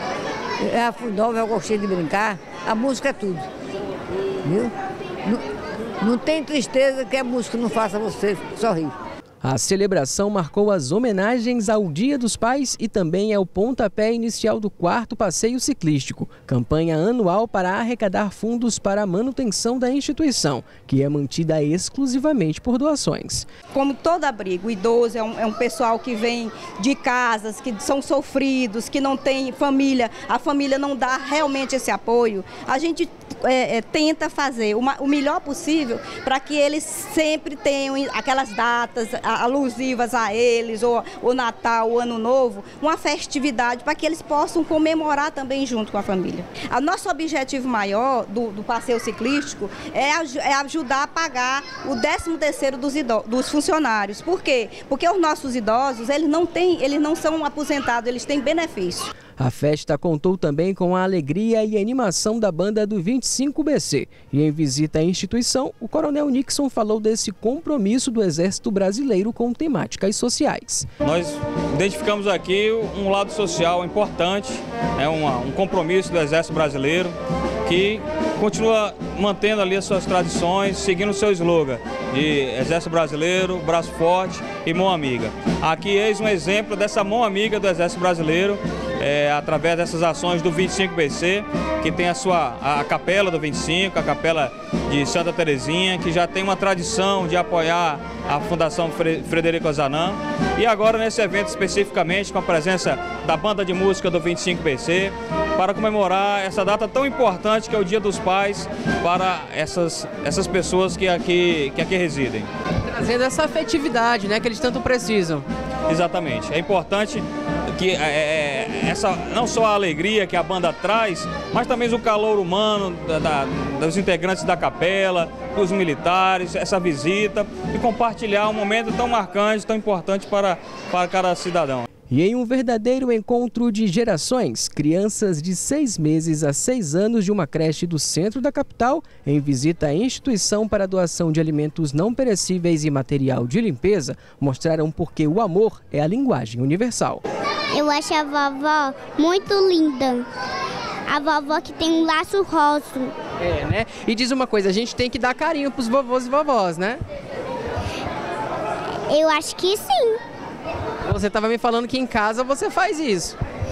É a nova, eu gostei de brincar. A música é tudo. Viu? Não, não tem tristeza que a música não faça você sorrir. A celebração marcou as homenagens ao Dia dos Pais e também é o pontapé inicial do quarto passeio ciclístico, campanha anual para arrecadar fundos para a manutenção da instituição, que é mantida exclusivamente por doações. Como todo abrigo, idoso é um, é um pessoal que vem de casas que são sofridos, que não tem família, a família não dá realmente esse apoio. A gente é, é, tenta fazer o melhor possível para que eles sempre tenham aquelas datas alusivas a eles, ou o Natal, o Ano Novo, uma festividade para que eles possam comemorar também junto com a família. O nosso objetivo maior do, do passeio ciclístico é, é, ajudar a pagar o 13 terceiro dos, dos funcionários. Por quê? Porque os nossos idosos, eles não, têm, eles não são aposentados, eles têm benefício. A festa contou também com a alegria e animação da banda do 25BC. E em visita à instituição, o coronel Nixon falou desse compromisso do Exército Brasileiro com temáticas sociais. Nós identificamos aqui um lado social importante, é um compromisso do Exército Brasileiro que continua mantendo ali as suas tradições, seguindo o seu slogan de Exército Brasileiro, Braço Forte e Mão Amiga. Aqui eis um exemplo dessa mão amiga do Exército Brasileiro, é, através dessas ações do 25BC, que tem a sua a capela do 25, a capela de Santa Terezinha, que já tem uma tradição de apoiar a Fundação Frederico Zanam. E agora nesse evento especificamente com a presença da banda de música do 25BC, para comemorar essa data tão importante que é o Dia dos Pais para essas, essas pessoas que aqui, que aqui residem. Trazendo essa afetividade né, que eles tanto precisam. Exatamente. É importante que é, é, essa não só a alegria que a banda traz, mas também o calor humano da, da, dos integrantes da capela, dos militares, essa visita e compartilhar um momento tão marcante, tão importante para, para cada cidadão. E em um verdadeiro encontro de gerações, crianças de seis meses a seis anos de uma creche do centro da capital, em visita à instituição para doação de alimentos não perecíveis e material de limpeza, mostraram porque o amor é a linguagem universal. Eu acho a vovó muito linda. A vovó que tem um laço rosa. É, né? E diz uma coisa, a gente tem que dar carinho para os vovôs e vovós, né? Eu acho que sim. Você estava me falando que em casa você faz isso.